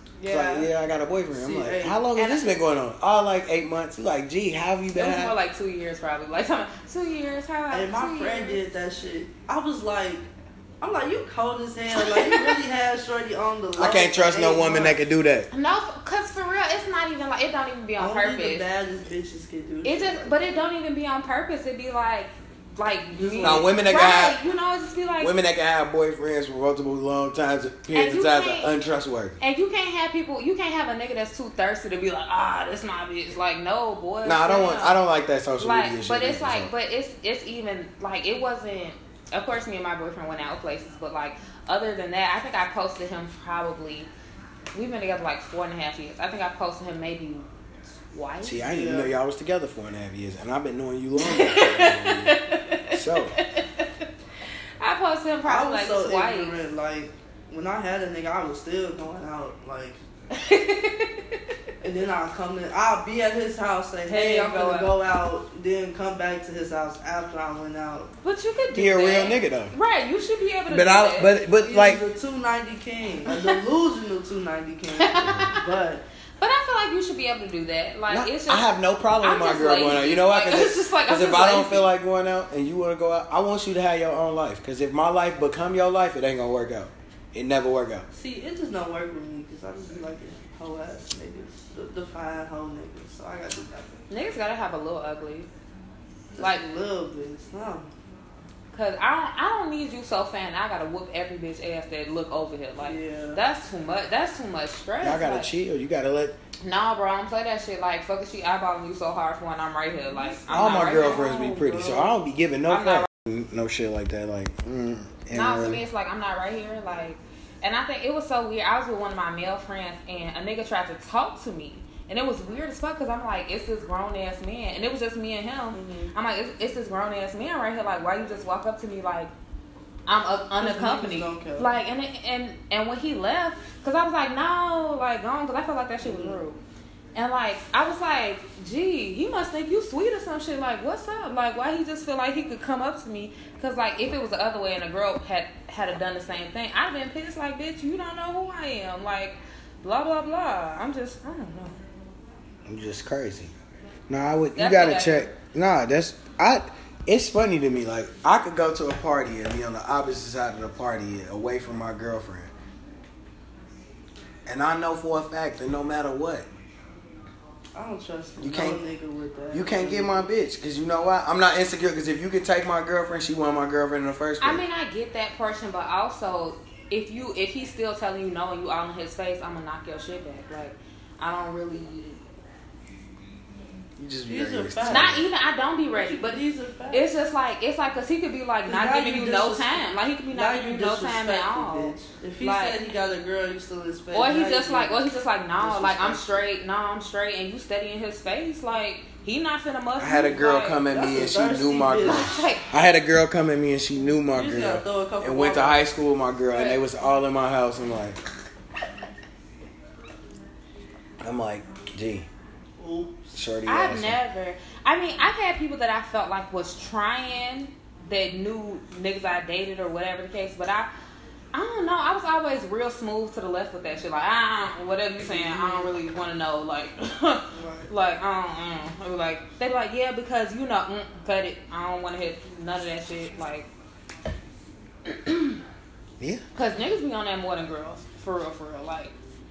She's yeah. Like, yeah, I got a boyfriend. I'm See, like, hey, how long has and this I- been going on? Oh, like eight months. She's like, gee, how have you It been? was more like two years probably. Like two years, how And my two friend years. did that shit. I was like, I'm like, you cold as hell. Like, you really had Shorty on the I can't trust no woman that can. could do that. No, cause for real, it's not even like it don't even be on Only the purpose. baddest bitches can do It shit just, like but it don't even be on purpose. It be like, like Just you- like- Now, women that right, got- you know, it just be like Women that can have boyfriends for multiple long times, periods you of time can't- are untrustworthy. And you can't have people. You can't have a nigga that's too thirsty to be like, ah, this my bitch. Like, no, boy. No, I don't chill want. out. I don't like that social media like shit. but it's either, so. like but it's it's even like it wasn't of course me and my boyfriend went out places but like other than that i think i posted him probably we've been together like four and a half years i think i posted him maybe twice See, I didn't even Yeah. know y'all was together four and a half years, and I've been knowing you longer. so, i posted him I was probably like so twice ignorant. Like when I had a nigga, I was still going out. Like, and then I'll come in. I'll be at his house, say, "Hey, Hey, I'm go gonna out. go out." Then come back to his house after I went out. but you could do be a real that. nigga though. right you should be able to But do I, that. but but He like, was a 290 king, a delusional 290 king. but but i feel like you should be able to do that like not- it's just I have no problem I'm with my just girl going lazy. out. You know why? Like, Because it's just like, I'm if just I don't lazy. feel like going out and you want to go out, I want you to have your own life. Because if my life become your life, it ain't gonna work out. It never work out. see, it just don't work with me because I just be like a hoe ass niggas, the, the fine hoe niggas. So I gotta do that. niggas gotta have a little ugly Just Like- a little bit, some. Cause I don't, I don't need you so fan. I gotta whoop every bitch ass that look over here. Like Yeah. that's too much. That's too much stress. Y'all gotta Like, chill. You gotta let Nah, bro, I don't play that shit. Like fuck, if she eyeballing you so hard for when I'm right here. Like I'm all not my right girlfriends be Oh, pretty, so I don't be giving no I'm not fuck. No shit like that. Like, mm, Here. Nah, to and, uh, me it's like I'm not right here. Like, and I think it was so weird. I was with one of my male friends, and a nigga tried to talk to me, and it was weird as fuck. Cause I'm like, it's this grown ass man, and it was just me and him. I'm like, it's, it's this grown ass man right here. Like, why you just walk up to me like I'm uh, unaccompanied? These niggas don't care. Like, and it- and and when he left, cause I was like, no, like gone, cause I felt like that shit was Mm-hmm. rude. And like, I was like, gee, he must think you sweet or some shit. Like, what's up? Like, why he just feel like he could come up to me? Cause like, if it was the other way and a girl had had a done the same thing, I'd been pissed. Like, bitch, you don't know who I am. Like, blah blah blah. I'm just, I don't know. I'm just crazy. No, I would. You That's gotta what I- check. Nah, that's I. It's funny to me. Like I could go to a party and be on the opposite side of the party, away from my girlfriend, and I know for a fact that no matter what, I don't trust You no can't- nigga with that. you can't get my bitch. Cause you know why? I'm not insecure. Cause if you could take my girlfriend, she won my girlfriend in the first place. I mean, I get that portion, but also if you if he's still telling you no and you out in his face, I'm gonna knock your shit back. Like I don't really, you just be These very are insecure. facts. not even I don't be ready, But but. these are facts. It's just like it's like cause he could be like not Now giving you, you no disres- time, like he could be not giving you no time at disrespectful, all, bitch. If he Like- said he got a girl, you still his face. or he Now just you- like or he just like no, like I'm Disrespectful. straight, no I'm straight, and you steady in his face, like he not finna must. I had a you, girl like, come at me and That's she a knew my thirsty girl. bitch. Like, I had a girl come at me and she knew my You just gotta girl throw a couple and went to more- high school with my girl and they was all in my house. I'm like, I'm like, gee, Oops. shorty. I've ass. never. I mean, I've had people that I felt like was trying that knew niggas I dated or whatever the case, but I, I don't know. I was always real smooth to the left with that shit. Like, I don't, whatever you saying, I don't really want to know. Like, like I don't. Mm. It was like they be like, yeah, because you know, mm, cut it. I don't want to hear none of that shit. Like, Yeah, cause niggas be on that more than girls, for real, for real. Like,